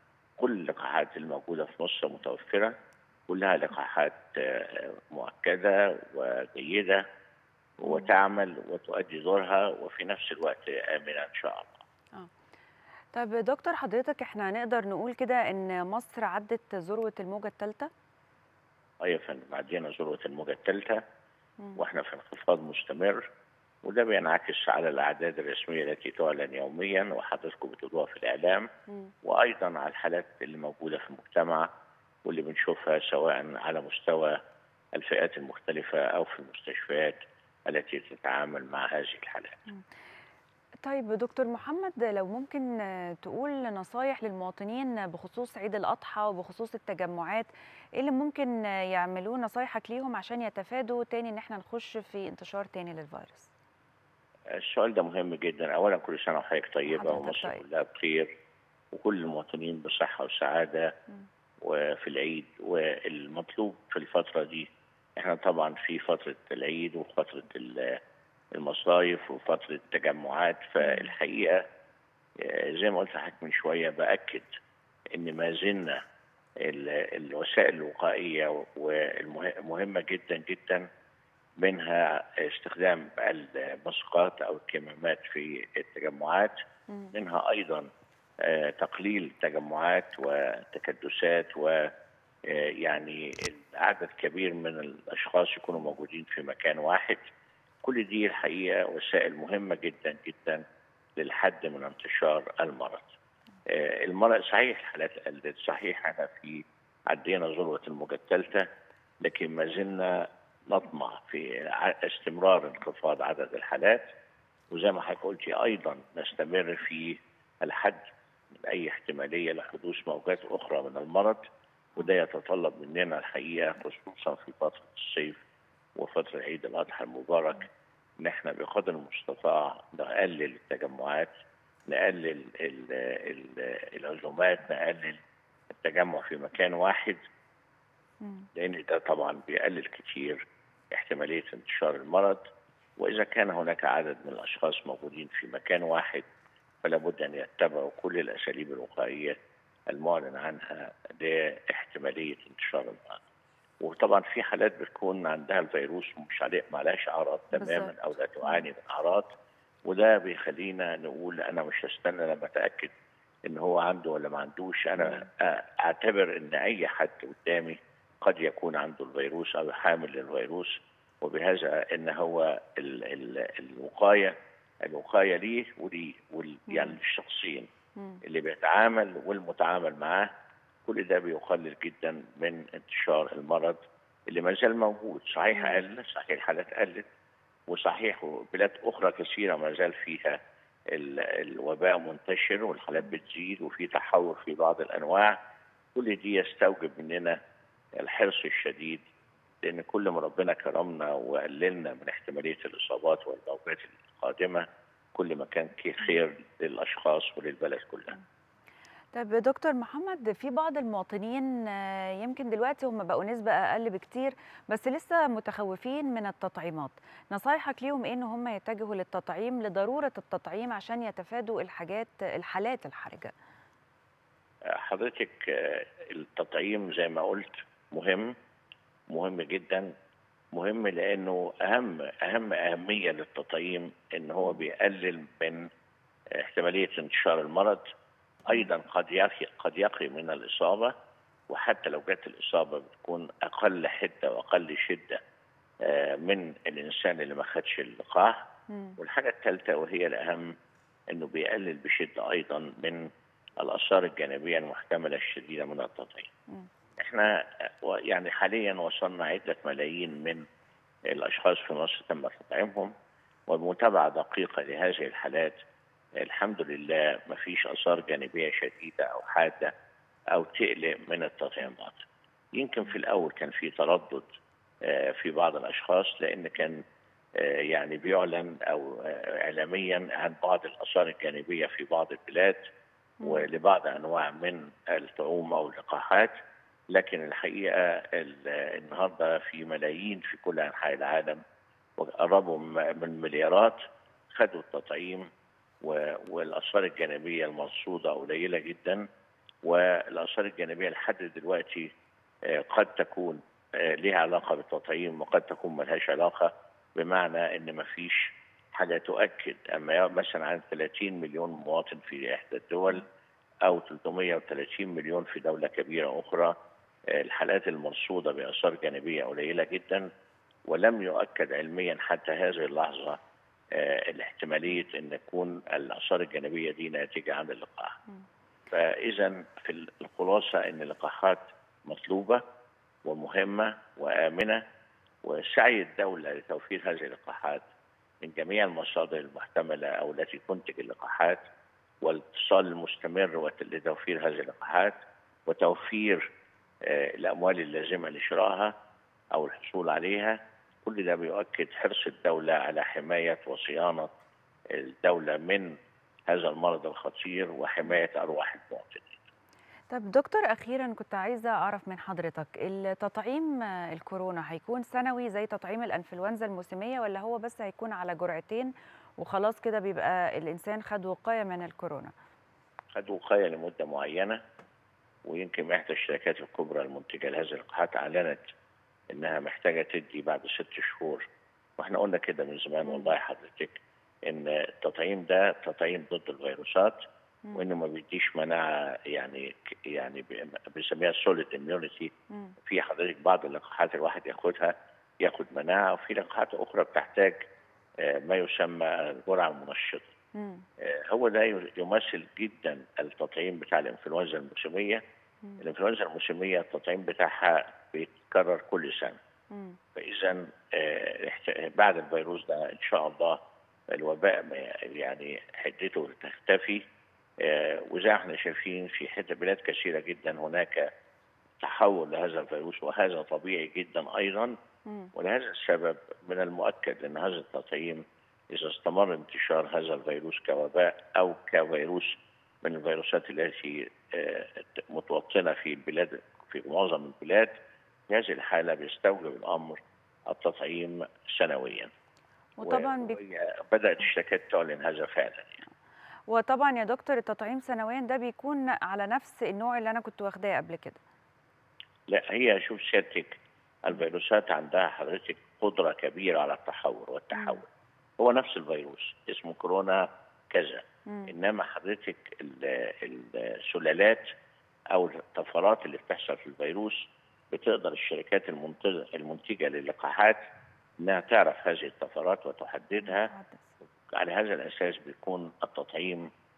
كل اللقاحات الموجودة في مصر متوفرة كلها لقاحات آه، مؤكدة وجيدة وتعمل وتؤدي دورها وفي نفس الوقت آمنة إن شاء الله. طيب دكتور حضرتك إحنا نقدر نقول كده إن مصر عدت ذروة الموجة الثالثة؟ أي يا فندم عدينا ذروة الموجة الثالثة مم. وإحنا في انخفاض مستمر. وده بينعكس على الأعداد الرسمية التي تعلن يوميا وحضراتكم بتقولوها في الإعلام مم. وأيضا على الحالات اللي موجودة في المجتمع واللي بنشوفها سواء على مستوى الفئات المختلفة أو في المستشفيات التي تتعامل مع هذه الحالات. طيب دكتور محمد لو ممكن تقول نصايح للمواطنين بخصوص عيد الأضحى وبخصوص التجمعات إيه اللي ممكن يعملوه نصايحك ليهم عشان يتفادوا تاني إن إحنا نخش في انتشار تاني للفيروس السؤال ده مهم جدا، اولا كل سنة وحضرتك طيبة ومصر طيب. كلها بخير. وكل المواطنين بصحة وسعادة مم. وفي العيد والمطلوب في الفترة دي. إحنا طبعا في فترة العيد وفترة ال- المصايف وفترة التجمعات. فالحقيقة آه، زي ما قلت لحضرتك من شوية بأكد إن ما زلنا ال- الوسائل الوقائية ومهمة جدا جدا. منها استخدام المسقات أو الكمامات في التجمعات. منها أيضا آه، تقليل تجمعات وتكدسات و آه، يعني عدد كبير من الأشخاص يكونوا موجودين في مكان واحد كل دي الحقيقة وسائل مهمة جدا جدا للحد من انتشار المرض آه، المرض صحيح الحالات قلت صحيح إحنا في عدينا ذروة الموجة الثالثة لكن ما زلنا نطمع في استمرار انخفاض عدد الحالات وزي ما حضرتك قلتي أيضا نستمر في الحد من أي احتمالية لحدوث موجات أخرى من المرض وده يتطلب مننا الحقيقة خصوصا في فترة الصيف وفترة عيد الأضحى المبارك إن إحنا بقدر المستطاع نقلل التجمعات نقلل ال- ال- العزومات نقلل التجمع في مكان واحد. لأن ده طبعا بيقلل كتير احتمالية انتشار المرض وإذا كان هناك عدد من الأشخاص موجودين في مكان واحد فلا بد أن يتبعوا كل الأساليب الوقائية المعلن عنها لاحتمالية انتشار المرض. وطبعا في حالات بتكون عندها الفيروس ومش عليه ما لهاش أعراض تماما. أو لا تعاني من أعراض وده بيخلينا نقول أنا مش هستنى لما اتاكد إن هو عنده ولا ما عندوش أنا أعتبر إن أي حد قدامي قد يكون عنده الفيروس أو حامل للفيروس وبهذا إن هو ال ال الوقاية الوقاية ليه وليه وال يعني الشخصين مم. اللي بيتعامل والمتعامل معاه كل ده بيقلل جدا من انتشار المرض اللي ما زال موجود صحيح. قل صحيح الحالات قلت وصحيح بلاد أخرى كثيرة ما زال فيها ال- الوباء منتشر والحالات بتزيد وفي تحور في بعض الأنواع كل دي يستوجب مننا الحرص الشديد لأن كل ما ربنا كرمنا وقللنا من احتمالية الإصابات والموجات القادمة كل ما كان خير للأشخاص وللبلد كلها. طيب دكتور محمد في بعض المواطنين آه، يمكن دلوقتي هم بقوا نسبة أقل بكتير بس لسه متخوفين من التطعيمات نصايحك ليهم إيه إن هم يتجهوا للتطعيم لضرورة التطعيم عشان يتفادوا الحاجات الحالات الحرجة حضرتك آه، التطعيم زي ما قلت مهم مهم جدا مهم لأنه أهم أهم أهمية للتطعيم إن هو بيقلل من احتمالية انتشار المرض أيضا قد يقي قد يقي من الإصابة وحتى لو جت الإصابة بتكون أقل حدة وأقل شدة آه، من الإنسان اللي ما خدش اللقاح مم. والحاجة الثالثة وهي الأهم أنه بيقلل بشدة أيضا من الآثار الجانبية المحتملة الشديدة من التطعيم. إحنا يعني حاليا وصلنا عدة ملايين من الأشخاص في مصر تم تطعيمهم ومتابعة دقيقة لهذه الحالات الحمد لله ما فيش آثار جانبية شديدة أو حادة أو تقلق من التطعيمات. يمكن في الأول كان في تردد آه، في بعض الأشخاص لأن كان آه، يعني بيعلن أو آه، اعلاميا عن بعض الآثار الجانبية في بعض البلاد ولبعض أنواع من الطعوم أو اللقاحات لكن الحقيقة ال- النهارده في ملايين في كل أنحاء العالم وقربوا من مليارات خدوا التطعيم والاثار الجانبية المرصوده قليلة جدا والاثار الجانبية لحد دلوقتي آه، قد تكون آه، لها علاقة بالتطعيم وقد تكون ملهاش علاقة بمعنى إن ما فيش حاجة تؤكد. أما مثلا عن 30 مليون مواطن في إحدى الدول أو 330 مليون في دولة كبيرة أخرى الحالات المرصوده بآثار جانبية قليلة جدا ولم يؤكد علميا حتى هذه اللحظة آه، الاحتمالية إن تكون الآثار الجانبية دي ناتجة عن اللقاح. فاذا في الخلاصة إن اللقاحات مطلوبة ومهمة وآمنة وسعي الدولة لتوفير هذه اللقاحات من جميع المصادر المحتملة أو التي تنتج اللقاحات والاتصال المستمر لتوفير هذه اللقاحات وتوفير الأموال اللازمة لشرائها أو الحصول عليها. كل ده بيؤكد حرص الدولة على حماية وصيانة الدولة من هذا المرض الخطير وحماية أرواح المواطنين. طب دكتور أخيرا كنت عايزة أعرف من حضرتك التطعيم آه، الكورونا هيكون سنوي زي تطعيم الأنفلونزا الموسمية ولا هو بس هيكون على جرعتين وخلاص كده بيبقى الإنسان خد وقاية من الكورونا؟ خد وقاية لمدة معينة. ويمكن إحدى الشركات الكبرى المنتجة لهذه اللقاحات أعلنت إنها محتاجة تدي بعد ست شهور وإحنا قلنا كده من زمان. والله حضرتك إن التطعيم ده تطعيم ضد الفيروسات. وإنه ما بيديش مناعة يعني يعني بنسميها سوليد اميونيتي. في حضرتك بعض اللقاحات الواحد ياخدها ياخد مناعة وفي لقاحات أخرى بتحتاج آه، ما يسمى الجرعه المنشطه. آه، هو ده يمثل جدا التطعيم بتاع الإنفلونزا الموسمية. الانفلونزا الموسمية التطعيم بتاعها بيتكرر كل سنة. فإذا آه، بعد الفيروس ده إن شاء الله الوباء يعني حدته تختفي آه، وزي ما إحنا شايفين في حتى بلاد كثيرة جدا هناك تحول لهذا الفيروس وهذا طبيعي جدا أيضا. ولهذا السبب من المؤكد إن هذا التطعيم إذا استمر انتشار هذا الفيروس كوباء أو كفيروس من الفيروسات التي متوطنة في البلاد في معظم البلاد في هذه الحالة بيستوجب الأمر التطعيم سنويا وطبعا. وهي بدأت الشركات تعلن هذا فعلا يعني. وطبعا يا دكتور التطعيم سنويا ده بيكون على نفس النوع اللي أنا كنت واخداه قبل كده لا هي شوف سيادتك الفيروسات عندها حضرتك قدرة كبيرة على التحور والتحول هو نفس الفيروس اسمه كورونا كذا مم. إنما حضرتك ال- السلالات أو الطفرات اللي بتحصل في الفيروس بتقدر الشركات المنتجة للقاحات إنها تعرف هذه الطفرات وتحددها. على هذا الأساس بيكون التطعيم.